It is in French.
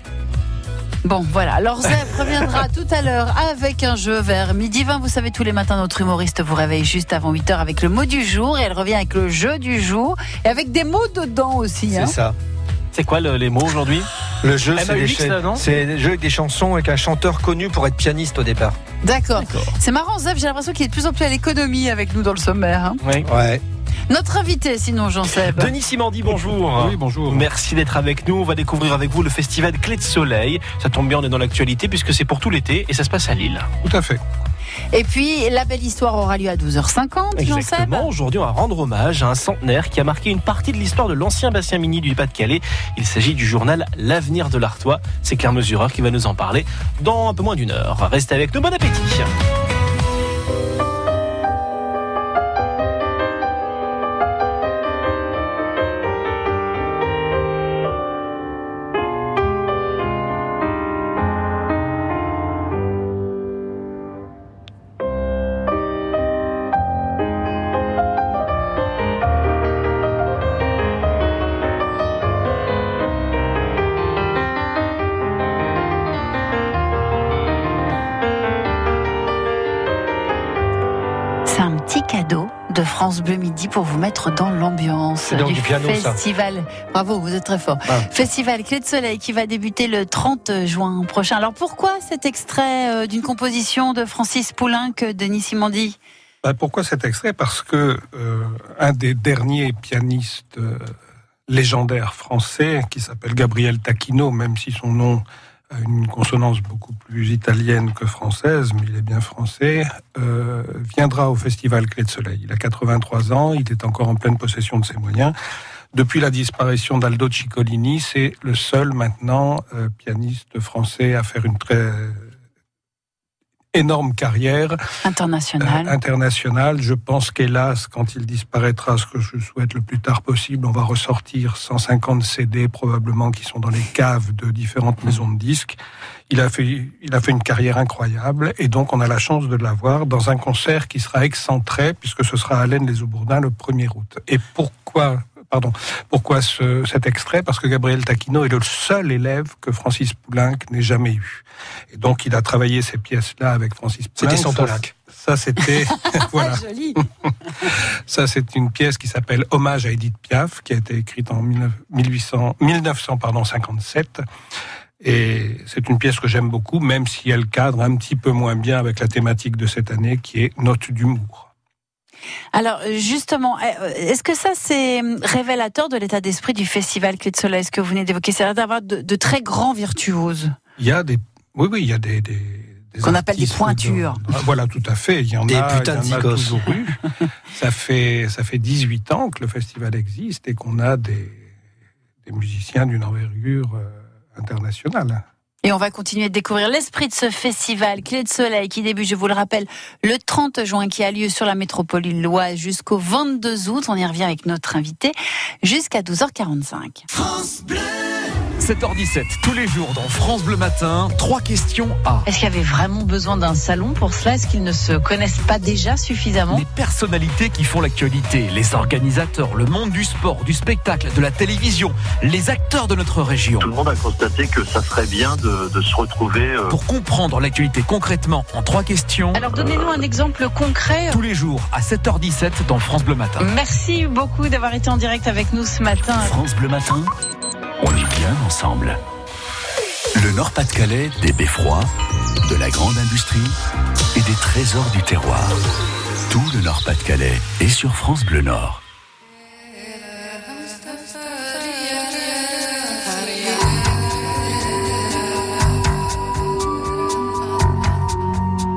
Bon, voilà. Alors, Zef reviendra tout à l'heure avec un jeu vers midi 20. Vous savez, tous les matins, notre humoriste vous réveille juste avant 8 heures avec le mot du jour et elle revient avec le jeu du jour et avec des mots dedans aussi. C'est hein. ça. C'est quoi le- les mots aujourd'hui Le jeu, c'est des jeux avec des chansons avec un chanteur connu pour être pianiste au départ. D'accord. C'est marrant, Zef, j'ai l'impression qu'il est de plus en plus à l'économie avec nous dans le sommaire. hein. Oui. Ouais. Notre invité, sinon, Jean-Seb. Denis Simandi, bonjour. Oui, bonjour. Merci d'être avec nous. On va découvrir avec vous le festival Clé de Soleil. Ça tombe bien, on est dans l'actualité puisque c'est pour tout l'été et ça se passe à Lille. Tout à fait. Et puis, la belle histoire aura lieu à 12h50, Jean-Seb. Exactement. Aujourd'hui, on va rendre hommage à un centenaire qui a marqué une partie de l'histoire de l'ancien bassin mini du Pas-de-Calais. Il s'agit du journal L'avenir de l'Artois. C'est Claire Mesureur qui va nous en parler dans un peu moins d'une heure. Restez avec nous. Bon appétit. Pour vous mettre dans l'ambiance du piano, ça. festival. Bravo, vous êtes très fort. Ah. Festival Clé de Soleil qui va débuter le 30 juin prochain. Alors pourquoi cet extrait euh, d'une composition de Francis Poulenc que Denis Simandi Bah, pourquoi cet extrait? Parce que euh, un des derniers pianistes euh, légendaires français, qui s'appelle Gabriel Tacchino, même si son nom a une consonance beaucoup plus italienne que française, mais il est bien français, euh, viendra au festival Clé de Soleil. Il a 83 ans, il est encore en pleine possession de ses moyens. Depuis la disparition d'Aldo Ciccolini, c'est le seul maintenant euh, pianiste français à faire une très énorme carrière international euh, international. Je pense qu'hélas, quand il disparaîtra, ce que je souhaite le plus tard possible, on va ressortir 150 CD probablement qui sont dans les caves de différentes maisons de disques. Il a fait, il a fait une carrière incroyable et donc on a la chance de l'avoir dans un concert qui sera excentré puisque ce sera à Laine les Aubourdins le 1er août. Et pourquoi Pardon. Pourquoi ce, cet extrait? Parce que Gabriel Tacchino est le seul élève que Francis Poulenc n'ait jamais eu. Et donc, il a travaillé ces pièces-là avec Francis Poulenc. C'était son Ça, Poulenc. Ça, c'était voilà. Ah, joli Ça, c'est une pièce qui s'appelle Hommage à Edith Piaf, qui a été écrite en 19- 1800, 1957. Et c'est une pièce que j'aime beaucoup, même si elle cadre un petit peu moins bien avec la thématique de cette année, qui est Note d'humour. Alors justement, euh, est-ce que ça c'est révélateur de l'état d'esprit du festival Clé de Soleil? Ce que vous venez d'évoquer, c'est d'avoir de, de très grands virtuoses. Il y a des, oui, oui, il y a des, des, des Qu'on appelle des pointures. de- Ah, voilà, tout à fait. Il y en Des a, putains il y en a de zikos. toujours eu. ça fait, ça fait 18 ans que le festival existe et qu'on a des, des musiciens d'une envergure euh, internationale. Et on va continuer de découvrir l'esprit de ce festival Clé de Soleil qui débute, je vous le rappelle, le 30 juin qui a lieu sur la métropole lilloise jusqu'au 22 août. On y revient avec notre invité jusqu'à 12h45. 7h17, tous les jours dans France Bleu Matin, trois questions à Est-ce qu'il y avait vraiment besoin d'un salon pour cela? Est-ce qu'ils ne se connaissent pas déjà suffisamment? Les personnalités qui font l'actualité, les organisateurs, le monde du sport, du spectacle, de la télévision, les acteurs de notre région. Tout le monde a constaté que ça serait bien de, de se retrouver. euh, Pour comprendre l'actualité concrètement en trois questions, Alors donnez-nous un exemple concret. tous les jours à 7h17 dans France Bleu Matin. Merci beaucoup d'avoir été en direct avec nous ce matin. France Bleu Matin, on est bien ensemble. Le Nord-Pas-de-Calais, des beffrois, de la grande industrie et des trésors du terroir. Tout le Nord-Pas-de-Calais est sur France Bleu Nord.